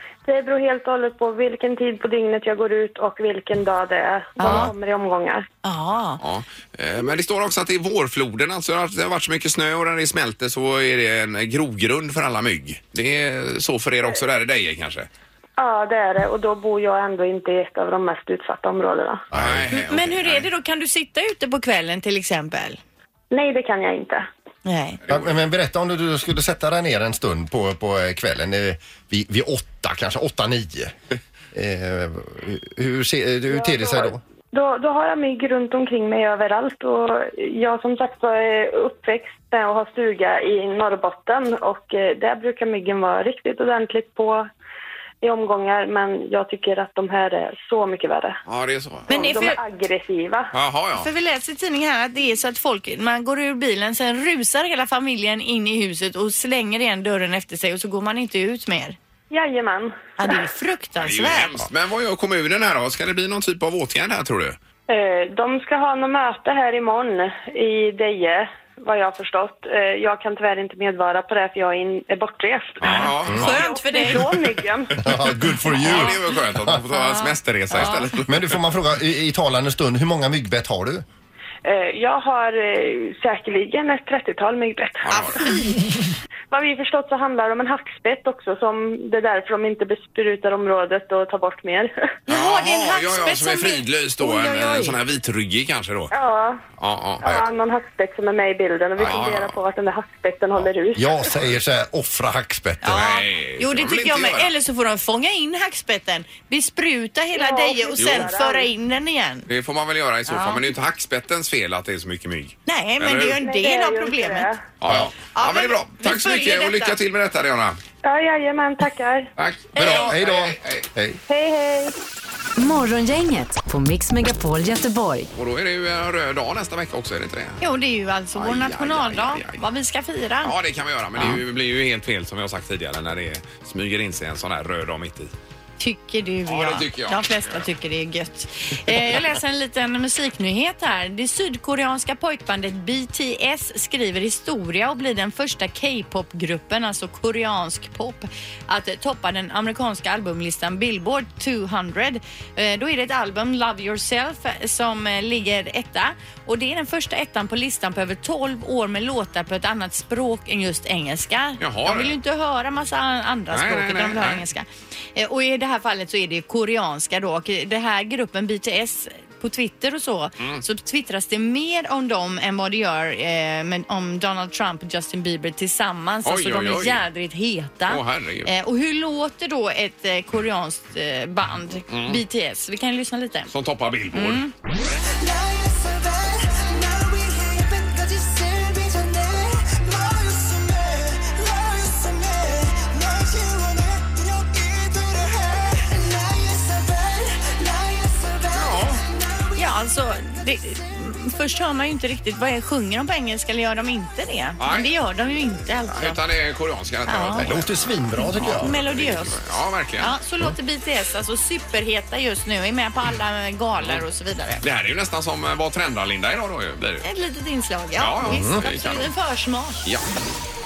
Det beror helt och hållet på vilken tid på dygnet jag går ut och vilken dag det är. De kommer i omgångar. Ja, Ja. Eh, Men det står också att det är vårfloden, alltså att det har varit så mycket snö och när det smälter så är det en grogrund för alla mygg. Det är så för er också där i Deje kanske? Ja, det är det. Och då bor jag ändå inte i ett av de mest utsatta områdena. Nej. men hur är det då? Kan du sitta ute på kvällen till exempel? Nej, det kan jag inte. Nej. Ja, men- Men berätta om du, du skulle sätta dig ner en stund på, på eh, kvällen eh, vid, vid åtta, kanske åtta, nio. Eh, hur ser, eh, hur ter det sig då? Då, då har jag mygg runt omkring mig överallt och jag som sagt var är uppväxt med att ha stuga i Norrbotten och eh, där brukar myggen vara riktigt ordentligt på i omgångar men jag tycker att de här är så mycket värre. Ja, det är så. Men det är De för, är aggressiva. Jaha, För ja. vi läser i tidningen här att det är så att folk, man går ur bilen, sen rusar hela familjen in i huset och slänger igen dörren efter sig och så går man inte ut mer. Jajamän. Ja, det är Det är ju fruktansvärt. hemskt. Men vad gör kommunen här då? Ska det bli någon typ av åtgärd här tror du? Eh, De ska ha något möte här imorgon i Deje, vad jag har förstått. Eh, Jag kan tyvärr inte medvara på det för jag är in- är bortrest. Ja, Mm. ja. ja. Skönt för dig. Från myggen. Ja, Good for ja you! det är väl skönt att man får ta en semesterresa istället. Men du får man fråga i, i talande stund, hur många myggbett har du? Eh, Jag har eh, säkerligen ett 30-tal myggbett. Ja, det har det. Vad vi förstått så handlar det om en hackspett också som det är därför de inte besprutar området och tar bort mer. Jaha, det är en Jaha, ja, ja, hackspett som är som blir- fridlyst då. Oj, En, oj, oj. en sån här vitryggig kanske då. Ja, Ja, ja. jag har någon hackspett som är med i bilden och vi Ja, ja, ja. funderar på vart den där hackspetten håller ut. Jag säger så här, offra hackspetten. Nej, Jo, får det de tycker inte jag med. göra. Eller så får de fånga in hackspetten, bespruta hela Ja, Deje och sen precis. föra in den igen. Det får man väl göra i så fall. Men det är ju inte hackspettens fel att det är så mycket mygg. Nej, men Eller det är ju hur? en Men det är del Eh, ju av inte problemet. det. Ja, ja. ja men det är men bra. vi Tack så följer mycket och detta. lycka till med detta Diana. Ja, jajamän, tackar. Tack. Men då, Bra. hej då! Hej, hej. Hej. Hej, hej. Morgongänget på Mix Megapol Göteborg. Och då är det ju en röd dag nästa vecka också, är det inte det? Jo, det är ju alltså Aj, vår aj, aj, nationaldag, aj, aj. vad vi ska fira. Ja, det kan vi göra, men det är ju- blir ju helt fel som jag har sagt tidigare när det smyger in sig en sån här röd dag mitt i. Tycker du Ja, det tycker jag. De flesta tycker det är gött. Eh, jag läser en liten musiknyhet här. Det sydkoreanska pojkbandet BTS skriver historia och blir den första K-pop-gruppen, alltså koreansk pop, att eh, toppa den amerikanska albumlistan Billboard 200. Eh, då är det ett album, Love Yourself, eh, som eh, ligger etta. Och det är den första ettan på listan på över 12 år med låtar på ett annat språk än just engelska. Jaha, De vill du. ju inte höra massa andra Nej, språk, nej, utan de vill nej, höra nej. engelska. Eh, Och i det här fallet så är det koreanska då och det här gruppen BTS på Twitter och så, Mm. så twittras det mer om dem än vad det gör eh, men om Donald Trump och Justin Bieber tillsammans. Oj, alltså oj, de är oj. jädrigt heta. Åh, herregud. eh, och hur låter då ett eh, koreanskt eh, band, Mm. BTS? Vi kan ju lyssna lite. Som toppar Billboard. Ja, alltså, det, först hör man ju inte riktigt, vad är, sjunger de på engelska eller gör de inte det? Nej. Men det gör de ju inte alltså. Utan det är koreanska detta. Ja. var det. Låter svinbra tycker jag. Melodiöst. Ja, verkligen. Ja, så låter BTS alltså superheta just nu, är med på alla galor och så vidare. Det här är ju nästan som eh, Vad trendar Linda idag då ju, blir det. Ett litet inslag, Ja, ja. ja, visst, mm. absolut. En försmak. Ja.